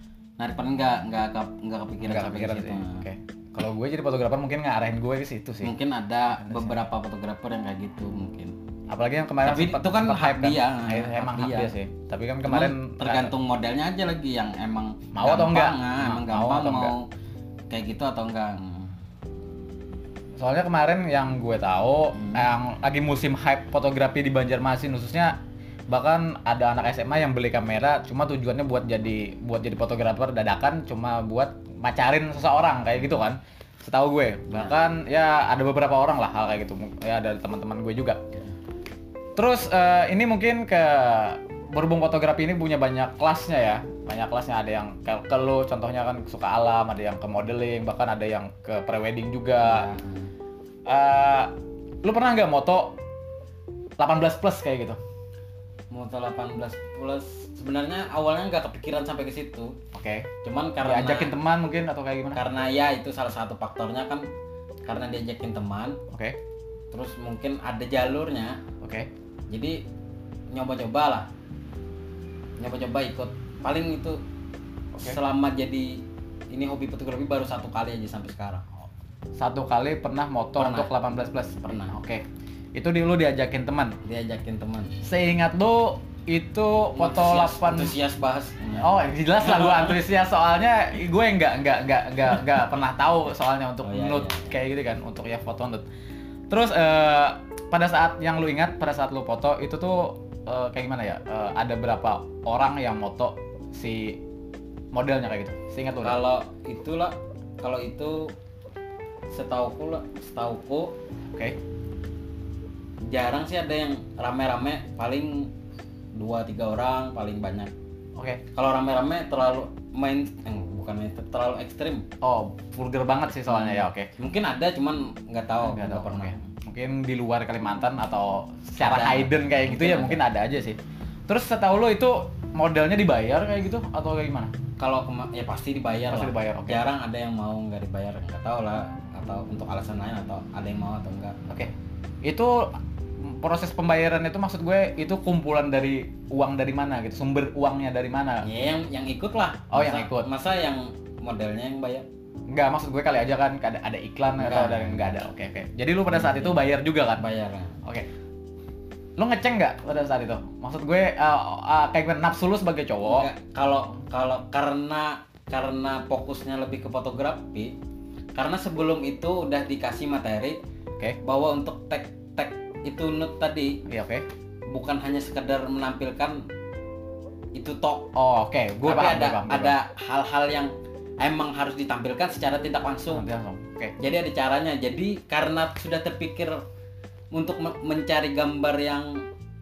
narik peran nggak nggak ke- nggak kepikiran nggak sampai ke kepikiran situ. sih oke kalau gue jadi fotografer mungkin ngarahin gue ke situ sih Kan mungkin ada beberapa fotografer yang kayak gitu mungkin apalagi yang kemarin Tapi sempat- itu kan sempat hak hype dia, Nah, itu hak emang hak dia. dia sih tapi kan kemarin Cuman tergantung modelnya aja lagi yang emang Mau atau enggak? gampang, ah, emang Mau gampang atau mau enggak? kayak gitu atau enggak Soalnya kemarin yang gue tahu Hmm. yang lagi musim hype fotografi di Banjarmasin khususnya bahkan ada anak SMA yang beli kamera cuma tujuannya buat jadi buat jadi fotografer dadakan cuma buat macarin seseorang kayak gitu kan. Setahu gue. Bahkan ya ada beberapa orang lah hal kayak gitu. Ya ada teman-teman gue juga. Terus eh, ini mungkin ke berhubung fotografi ini punya banyak kelasnya ya, banyak kelasnya ada yang ke, ke lo contohnya kan suka alam, ada yang ke modeling, bahkan ada yang ke prewedding juga. Iya. Eh, lu pernah nggak moto 18 plus kayak gitu? moto 18 plus sebenarnya awalnya nggak kepikiran sampai ke situ Oke. cuman karena Diajakin teman mungkin atau kayak gimana? karena ya itu salah satu faktornya kan karena diajakin teman Oke. terus mungkin ada jalurnya Oke. jadi nyoba-coba lah nyoba-coba ikut paling itu Oke. selama jadi ini hobi fotografi baru satu kali aja sampai sekarang Satu kali pernah moto Pernah. untuk 18 plus. Pernah. Oke. Itu di lu diajakin teman. diajakin teman Seingat lu itu foto Antusias- 8 antusias bahas Oh, jelas lah gue antusias soalnya gue nggak nggak nggak nggak nggak pernah tahu soalnya untuk Oh, iya, nude iya. kayak gitu kan untuk ya foto nude. Terus eh, pada saat yang lu ingat pada saat lu foto itu tuh eh, kayak gimana ya? Eh, ada berapa orang yang moto si modelnya kayak gitu? Seingat lu? nggak? kalau itulah kalau itu setauku lah setauku Oke. jarang sih ada yang rame-rame paling dua tiga orang paling banyak Oke. kalau rame-rame terlalu main eh, bukan main terlalu ekstrim Oh, vulgar banget sih soalnya ya, oke. mungkin ada cuman nggak Nggak tahu Oh, nggak tahu, pernah oke. Mungkin di luar Kalimantan atau secara Ada. hidden kayak gitu Mungkin ya ada. mungkin ada aja sih. Terus setahu lo itu modelnya dibayar kayak gitu atau kayak gimana? kalau kema- ya pasti dibayar Pasti lah. dibayar, oke. jarang ada yang mau nggak dibayar nggak tahu lah atau untuk alasan lain atau ada yang mau atau enggak Oke. Itu proses pembayaran itu maksud gue itu kumpulan dari uang dari mana gitu, sumber uangnya dari mana? ya yang yang ikut lah Oh, yang ikut. masa yang modelnya yang bayar Enggak, maksud gue kali aja kan ada, ada iklan atau Enggak. ada yang enggak ada. Oke, oke. Jadi lu pada saat itu bayar juga kan? bayar lah. Oke. Lu ngeceng nggak pada saat itu? Maksud gue eh, eh, kayak gimana nafsu lu sebagai cowok? Nggak, kalau kalau karena karena fokusnya lebih ke fotografi karena sebelum itu udah dikasih materi Oke. bahwa untuk tag tag itu nut tadi Iya, oke. bukan hanya sekedar menampilkan itu tok Oh, oke. Gue tapi paham, ada gue paham. gue ada hal-hal yang emang harus ditampilkan secara tidak paham. langsung. Nanti langsung. Oke. Jadi ada caranya. Jadi karena sudah terpikir untuk me- mencari gambar yang